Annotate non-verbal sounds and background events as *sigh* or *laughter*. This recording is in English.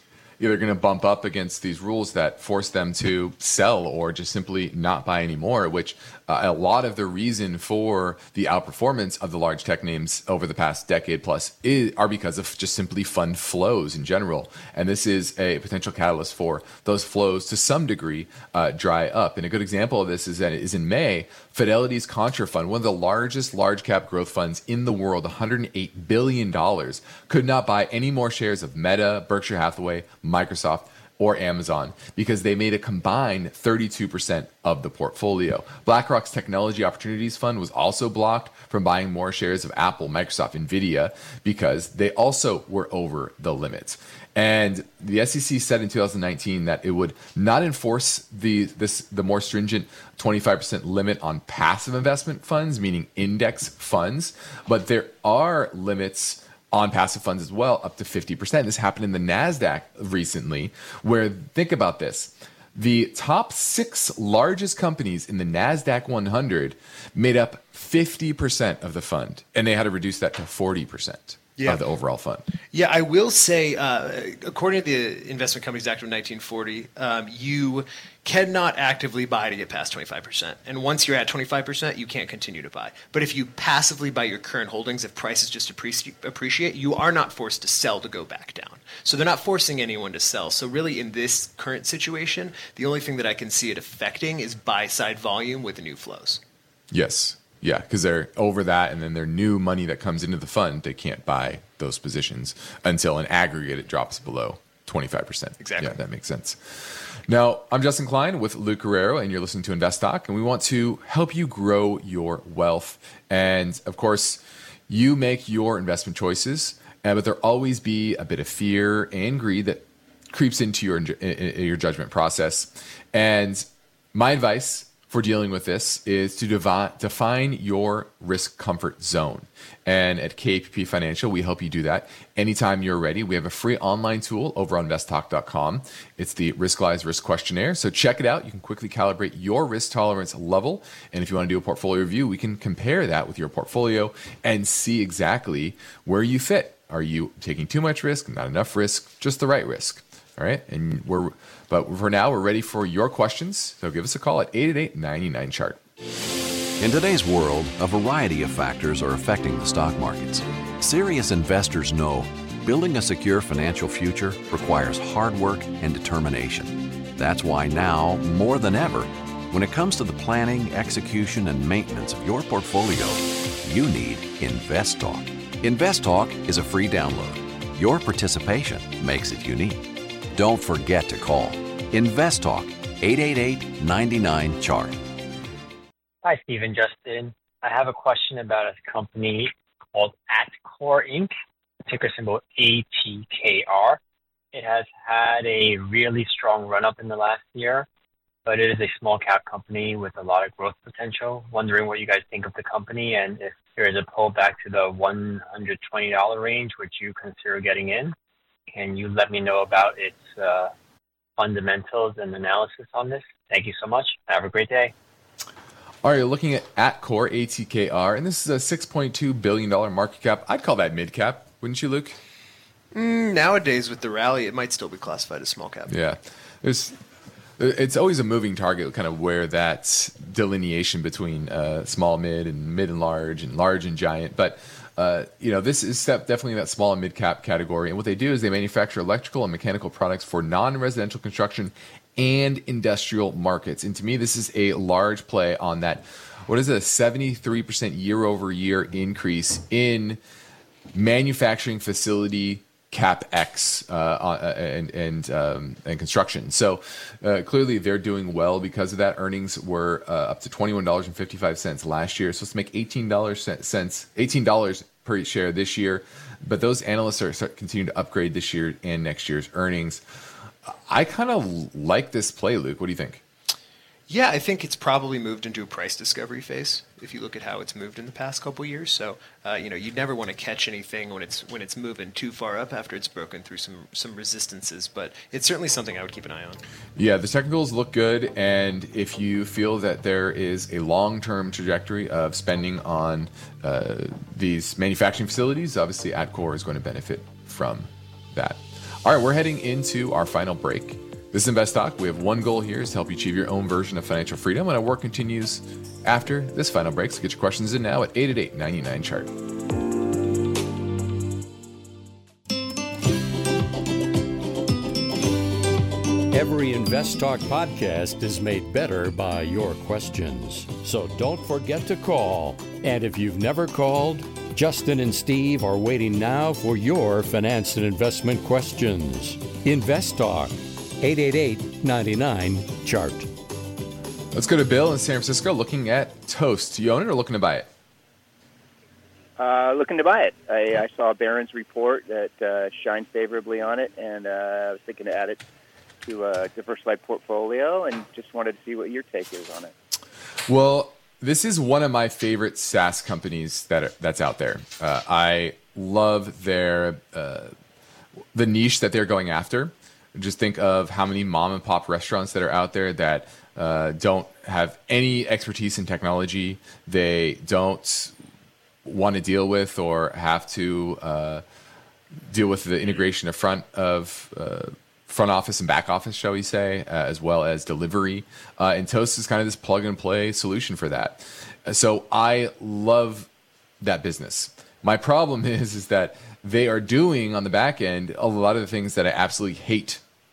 either going to bump up against these rules that force them to sell or just simply not buy anymore, which uh, a lot of the reason for the outperformance of the large tech names over the past decade plus is, are because of just simply fund flows in general. And this is a potential catalyst for those flows to some degree uh, dry up. And a good example of this is that is in May, Fidelity's Contrafund, one of the largest large cap growth funds in the world, $108 billion, could not buy any more shares of Meta, Berkshire Hathaway, Microsoft, or Amazon because they made a combined 32% of the portfolio. BlackRock's Technology Opportunities Fund was also blocked from buying more shares of Apple, Microsoft, Nvidia because they also were over the limits. And the SEC said in 2019 that it would not enforce the this the more stringent 25% limit on passive investment funds, meaning index funds, but there are limits on passive funds as well, up to 50%. This happened in the NASDAQ recently, where think about this. The top six largest companies in the NASDAQ 100 made up 50% of the fund, and they had to reduce that to 40% yeah. of the overall fund. Yeah, I will say, uh, according to the Investment Companies Act of 1940, um, you cannot actively buy to get past 25%. And once you're at 25%, you can't continue to buy. But if you passively buy your current holdings, if prices just appreciate, you are not forced to sell to go back down. So they're not forcing anyone to sell. So really, in this current situation, the only thing that I can see it affecting is buy side volume with new flows. Yes. Yeah, because they're over that, and then their new money that comes into the fund, they can't buy those positions until an aggregate it drops below 25%. Exactly. Yeah, that makes sense. Now, I'm Justin Klein with Luke Guerrero, and you're listening to Invest Talk, and we want to help you grow your wealth. And of course, you make your investment choices, uh, but there always be a bit of fear and greed that creeps into your your judgment process. And my advice for dealing with this is to define your risk comfort zone. And at KPP Financial, we help you do that anytime you're ready. We have a free online tool over on investtalk.com. It's the Riskalyze Risk Questionnaire. So check it out. You can quickly calibrate your risk tolerance level. And if you want to do a portfolio review, we can compare that with your portfolio and see exactly where you fit. Are you taking too much risk, not enough risk, just the right risk? All right. And we're, but for now, we're ready for your questions. So give us a call at 888 99 chart. In today's world, a variety of factors are affecting the stock markets. Serious investors know building a secure financial future requires hard work and determination. That's why now, more than ever, when it comes to the planning, execution, and maintenance of your portfolio, you need InvestTalk. InvestTalk is a free download. Your participation makes it unique don't forget to call Invest Talk 888 99 Chart. Hi, Stephen Justin. I have a question about a company called Atkore Inc., ticker symbol ATKR. It has had a really strong run up in the last year, but it is a small cap company with a lot of growth potential. Wondering what you guys think of the company and if there is a pullback to the $120 range, which you consider getting in. Can you let me know about its uh, fundamentals and analysis on this? Thank you so much. Have a great day. All right, you're looking at Atkore ATKR, and this is a $6.2 billion market cap. I'd call that mid cap, wouldn't you, Luke? Mm, nowadays, with the rally, it might still be classified as small cap. Yeah, there's. It's always a moving target, kind of where that delineation between uh, small, mid, and mid and large, and large and giant. But uh, you know, this is step definitely that small and mid cap category. And what they do is they manufacture electrical and mechanical products for non-residential construction and industrial markets. And to me, this is a large play on that. What is it? A seventy-three percent year-over-year increase in manufacturing facility capex uh, uh, and and um, and construction. So uh, clearly they're doing well because of that. Earnings were uh, up to twenty one dollars and fifty five cents last year. So let's make eighteen dollars cents eighteen dollars per share this year. But those analysts are continuing to upgrade this year and next year's earnings. I kind of like this play, Luke. What do you think? Yeah, I think it's probably moved into a price discovery phase. If you look at how it's moved in the past couple years, so uh, you know you'd never want to catch anything when it's when it's moving too far up after it's broken through some some resistances. But it's certainly something I would keep an eye on. Yeah, the technicals look good, and if you feel that there is a long term trajectory of spending on uh, these manufacturing facilities, obviously Atkore is going to benefit from that. All right, we're heading into our final break. This is Invest Talk. We have one goal here is to help you achieve your own version of financial freedom, and our work continues after this final break. So get your questions in now at 888 99 chart. Every Invest Talk podcast is made better by your questions. So don't forget to call. And if you've never called, Justin and Steve are waiting now for your finance and investment questions. Invest Talk 888 99 chart. Let's go to Bill in San Francisco looking at Toast. You own it or looking to buy it? Uh, looking to buy it. I, I saw Barron's report that uh, shined favorably on it, and uh, I was thinking to add it to a diversified portfolio, and just wanted to see what your take is on it. Well, this is one of my favorite SaaS companies that are, that's out there. Uh, I love their uh, the niche that they're going after. Just think of how many mom and pop restaurants that are out there that uh, don't have any expertise in technology. They don't want to deal with or have to uh, deal with the integration of front of uh, front office and back office, shall we say, uh, as well as delivery. Uh, and Toast is kind of this plug and play solution for that. So I love that business. My problem *laughs* is is that they are doing on the back end a lot of the things that I absolutely hate